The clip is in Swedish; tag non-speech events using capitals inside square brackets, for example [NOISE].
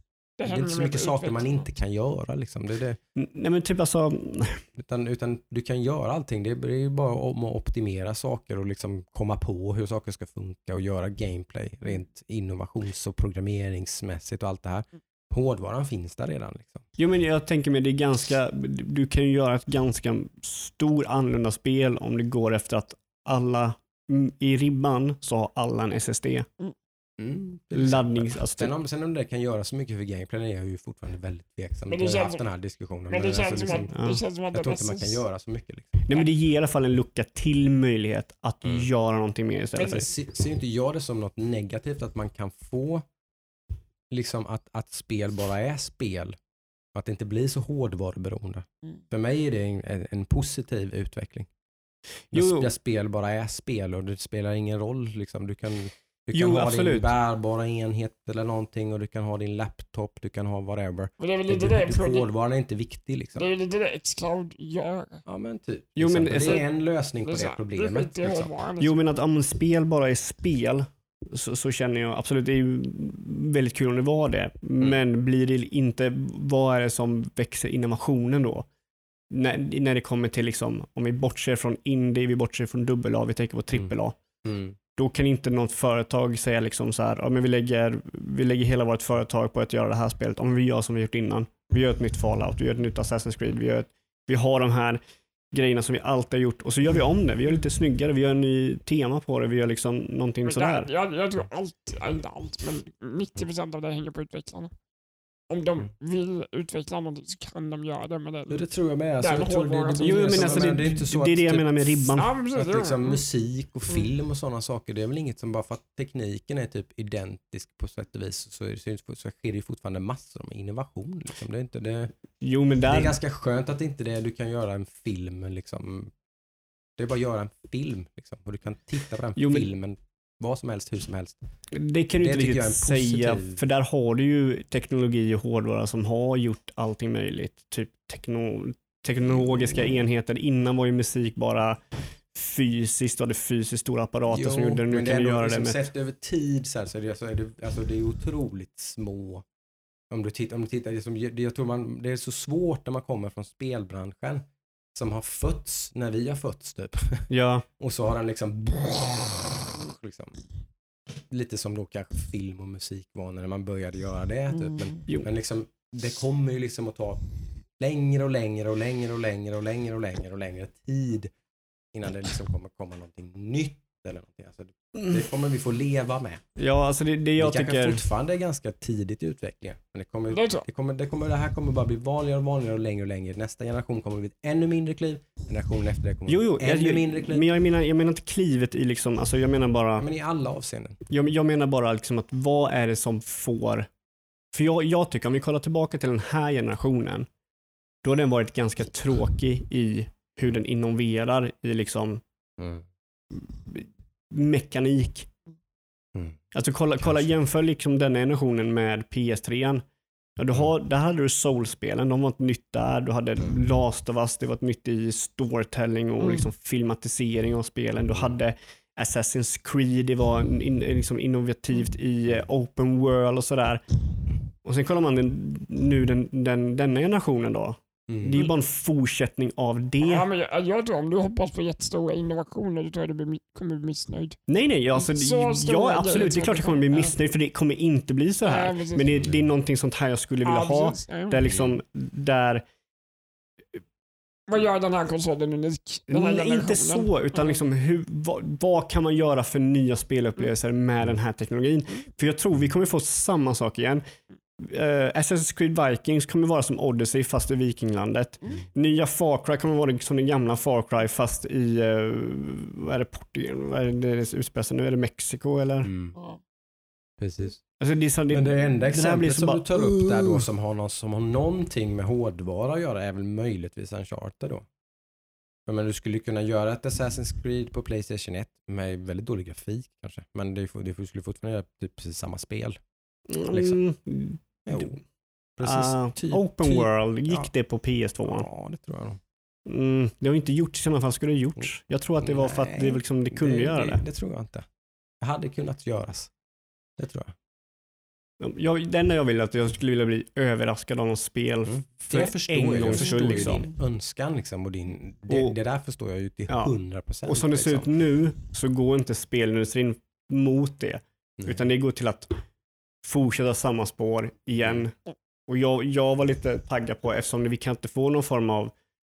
Det är hänger inte så mycket saker man inte kan göra liksom. Det är det. Nej men typ alltså, [LAUGHS] Utan, utan du kan göra allting. Det är, det är ju bara om att optimera saker och liksom komma på hur saker ska funka och göra gameplay rent innovations och programmeringsmässigt och allt det här. Hårdvaran finns där redan. Liksom. jo men jag tänker mig det är ganska, du kan ju göra ett ganska stor annorlunda spel om det går efter att alla, mm, i ribban så har alla en SSD. Mm. Laddnings, alltså Sen typ, om, sen om det kan göra så mycket för gameplay är jag ju fortfarande väldigt tveksam. Men det har känns haft som- den här diskussionen. Men det alltså känns som liksom, att, ja. det känns som att jag tror inte man kan göra så mycket. Liksom. nej men det ger i alla fall en lucka till möjlighet att Mm. göra någonting mer istället. Sen se- ser inte jag det som något negativt att man kan få liksom att, att spel bara är spel. Och att det inte blir så hårdvaruberoende. Mm. För mig är det en, en, en positiv utveckling. Jo, Jo, jo. spel bara är spel och det spelar ingen roll. Liksom. Du kan, du kan Jo, ha din absolut. bärbara enhet eller någonting och du kan ha din laptop, du kan ha whatever. Men det är väl Det, lite det, det, det, hårdvaran är inte viktig. Liksom. det är lite det Xcloud gör. Ja men typ. Jo, men Liksom. alltså- det är en lösning på det, här, problemet. Det Liksom. Jo men att om spel bara är spel så, så känner jag absolut, det är ju väldigt kul om det var det. Mm. Men blir det inte, vad är det som växer innovationen då? När, när det kommer till liksom, om vi bortser från indie, vi bortser från dubbel A, vi tänker på trippel A. Mm. Då kan inte något företag säga liksom så här, ja, men vi, lägger, vi lägger hela vårt företag på att göra det här spelet. Om vi gör som vi gjort innan. Vi gör ett nytt Fallout, vi gör ett nytt Assassin's Creed, vi, gör ett, vi har de här grejerna som vi alltid har gjort och så gör vi om det. Vi gör lite snyggare, vi gör en ny tema på det, vi gör liksom någonting sådär. där, jag, jag tror allt, inte allt, men 90% av det hänger på utvecklarna. Om de Mm. vill utveckla någonting så kan de göra det med det. Det tror jag med. Alltså, Den jag tror det, det, hårdvaran det, som- Jo, det, men som- alltså det, men är inte så det är att det jag typ- menar med ribban. Ja, men precis, Att liksom Mm. musik och Mm. film och sådana saker, det är väl inget som bara för att tekniken är typ identisk på sätt och vis så, är det, så, sker det ju fortfarande massor med innovation. Liksom. Det, är inte, det, Jo men det är där, ganska skönt att inte det, du kan göra en film liksom. Det är bara att göra en film liksom. och du kan titta på den Jo, men- filmen vad som helst, hur som helst. det kan du det inte riktigt säga, för där har du ju teknologi och hårdvara som har gjort allting möjligt. Typ tekno, teknologiska enheter. Innan var ju musik bara fysiskt, du hade fysiskt stora apparater som gjorde det. Nu men kan är du göra det liksom med... Sett över tid så, här, så, är det, så är det, alltså det är otroligt små. Om du tittar, om du tittar liksom, det- jag tror man, det är så svårt när man kommer från spelbranschen som har fötts när vi har fötts typ. Ja, [LAUGHS] Och så har den liksom, liksom lite som då kanske film och musik var när man började göra det. Typ. Men, jo. men liksom, det kommer ju liksom att ta längre och längre och längre och längre och längre och längre och längre tid innan det liksom kommer komma någonting nytt eller någonting. Alltså, det- det kommer vi få leva med. Ja, alltså det, det jag det kanske tycker... fortfarande är ganska tidigt i utvecklingen. Men det, kommer, Det det, kommer, det, kommer, det här kommer bara bli vanligare och vanligare och längre och längre. Nästa generation kommer bli ett ännu mindre kliv. Generationen efter det kommer Jo, jo, bli ännu jag, mindre kliv. men jag menar, jag menar inte klivet i liksom, alltså jag menar bara, Men i alla avseenden. jag, jag menar bara liksom att vad är det som får För jag, jag tycker, om vi kollar tillbaka till den här generationen, då har den varit ganska tråkig i hur den innoverar i liksom Mm. Mekanik. Mm. Alltså kolla, kolla jämför liksom den generationen med PS3. Ja, du har, där hade du Soul-spelen, de var ett nytt där. Du hade Mm. Last of Us, det var ett nytt i storytelling och Mm. liksom filmatisering av spelen. Du hade Assassin's Creed, det var in, in, liksom innovativt i eh, open world och sådär. Och sen kollar man den, nu den, den, denna generationen då. Mm. Det är ju bara en fortsättning av det. Ja, men jag, jag tror om du hoppas på jättestora innovationer, då tror jag du blir, kommer bli missnöjd. Nej, nej, alltså, Så ja, absolut. Det är klart jag kommer bli Ja. missnöjd för det kommer inte bli så här. Ja. Men det, det är någonting sånt här jag skulle vilja Ja, ha. Där liksom, där, Vad gör den här konsolen unik? Den här nej, inte så, utan Mm. liksom hur, vad, vad kan man göra för nya spelupplevelser med den här teknologin? För jag tror vi kommer få samma sak igen. Uh, Assassin's Creed Vikings kommer vara som Odyssey fast i Vikinglandet. Mm. Nya Far Cry kommer vara som den gamla Far Cry fast i, uh, vad är det, Portugal? Vad är det det utspelar sig nu? Är det Mexiko eller? Mm. Ja. Precis. Alltså, det, är så, det, Men det enda exemplet så som bara, du tar upp där då som har, någon, som har någonting med hårdvara att göra är väl möjligtvis Uncharted då. För men du skulle kunna göra ett Assassin's Creed på Playstation 1 med väldigt dålig grafik kanske. Men det, får- det skulle fortfarande göra typ precis samma spel. liksom. Mm, Jo. Precis. ah, typ, open typ. World, gick Ja. det på PS2? Ja, det tror jag. Mm, det har inte gjorts i sådana fall skulle det gjorts. Jag tror att det var för att det, liksom, det kunde göra det. det. Det tror jag inte. Det hade kunnat göras. Det tror jag. Jag, det enda jag vill är att jag skulle vilja bli överraskad av något spel Mm. för jag förstår, en jag förstår skull. Liksom. din önskan liksom och din, det, Och- det där förstår jag ju till Ja. 100 procent. Och som det ser ut nu så går inte spelindustrin mot det. Utan det går till att fortsätta samma spår igen. Mm. Och jag, jag var lite taggad på eftersom vi kan inte få någon form av